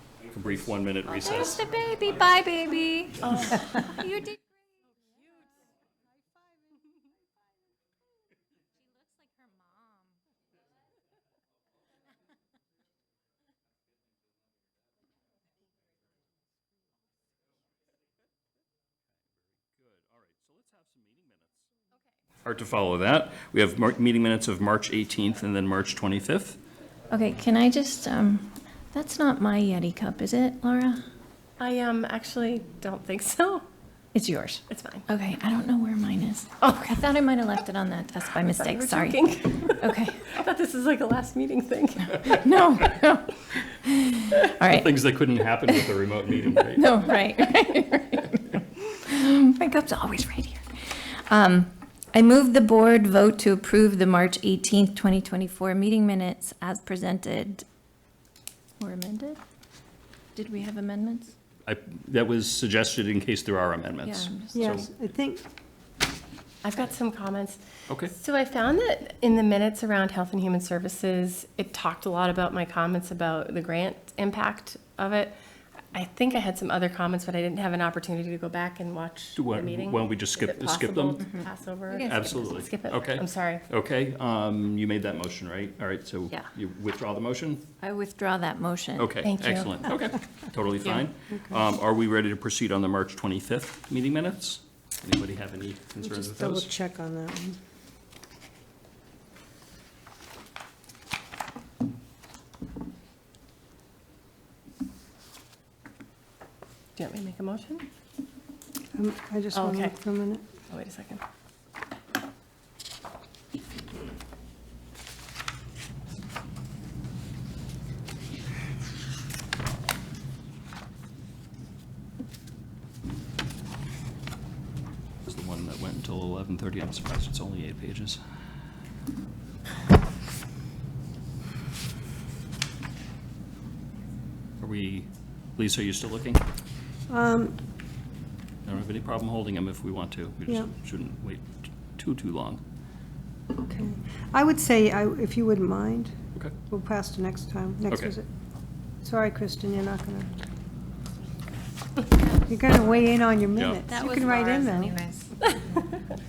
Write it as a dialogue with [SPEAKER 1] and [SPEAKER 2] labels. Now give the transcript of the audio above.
[SPEAKER 1] a brief one-minute
[SPEAKER 2] There's
[SPEAKER 1] recess.
[SPEAKER 2] the baby. Bye, baby. You did.
[SPEAKER 1] Hard to follow that. We have mar- meeting minutes of March 18th and then March 25th.
[SPEAKER 2] Okay, can I just, um, that's not my Yeti cup, is it, Laura?
[SPEAKER 3] I um actually don't think so.
[SPEAKER 2] It's yours.
[SPEAKER 3] It's fine.
[SPEAKER 2] Okay, I don't know where mine is. Oh, I thought I might have left it on that desk by
[SPEAKER 3] We
[SPEAKER 2] mistake,
[SPEAKER 3] were
[SPEAKER 2] sorry.
[SPEAKER 3] joking.
[SPEAKER 2] Okay,
[SPEAKER 3] I thought this is like a last meeting thing.
[SPEAKER 2] no, no. All right.
[SPEAKER 1] Things that couldn't happen with a remote meeting, right?
[SPEAKER 2] No, right, right, right. My cup's always right here. Um, I move the board vote to approve the March 18th, 2024 meeting minutes as presented or amended? Did we have amendments?
[SPEAKER 1] I- That was suggested in case there are
[SPEAKER 2] Yeah,
[SPEAKER 1] amendments.
[SPEAKER 2] I'm just-
[SPEAKER 1] Yes,
[SPEAKER 4] I think.
[SPEAKER 3] I've got some comments.
[SPEAKER 1] Okay.
[SPEAKER 3] So I found that in the minutes around Health and Human Services, it talked a lot about my comments about the grant impact of it. I think I had some other comments, but I didn't have an opportunity to go back and watch
[SPEAKER 1] Do
[SPEAKER 3] the
[SPEAKER 1] what-
[SPEAKER 3] meeting.
[SPEAKER 1] why don't we just
[SPEAKER 3] Is
[SPEAKER 1] skip-
[SPEAKER 3] it
[SPEAKER 1] skip
[SPEAKER 3] possible
[SPEAKER 1] them?
[SPEAKER 3] to Pass over.
[SPEAKER 2] Okay.
[SPEAKER 1] Absolutely.
[SPEAKER 3] Skip it.
[SPEAKER 1] Okay.
[SPEAKER 3] I'm sorry.
[SPEAKER 1] Okay, um, you made that motion, right? All right, so
[SPEAKER 3] Yeah.
[SPEAKER 1] you withdraw the motion?
[SPEAKER 2] I withdraw that motion.
[SPEAKER 1] Okay,
[SPEAKER 3] Thank you.
[SPEAKER 1] excellent, okay, totally fine. Um, Are we ready to proceed on the March 25th meeting minutes? Anybody have any concerns with
[SPEAKER 4] Just double
[SPEAKER 1] those?
[SPEAKER 4] check on that one.
[SPEAKER 3] Do you want me to make a motion?
[SPEAKER 4] Um, I just want
[SPEAKER 3] Okay.
[SPEAKER 4] to look for a minute.
[SPEAKER 3] Oh, wait a second.
[SPEAKER 1] It's the one that went until 11:30, I'm surprised it's only eight pages. Are we, Lisa, are you still looking? I
[SPEAKER 4] Um,
[SPEAKER 1] don't have any problem holding them if we want to, we just
[SPEAKER 4] Yeah.
[SPEAKER 1] shouldn't wait t- too, too long.
[SPEAKER 4] okay. I would say, I- if you wouldn't mind,
[SPEAKER 1] Okay.
[SPEAKER 4] we'll pass to next time, next
[SPEAKER 1] Okay.
[SPEAKER 4] visit. Sorry, Kristen, you're not gonna. You're gonna weigh in on your
[SPEAKER 1] Yeah.
[SPEAKER 4] minutes. You can write in though.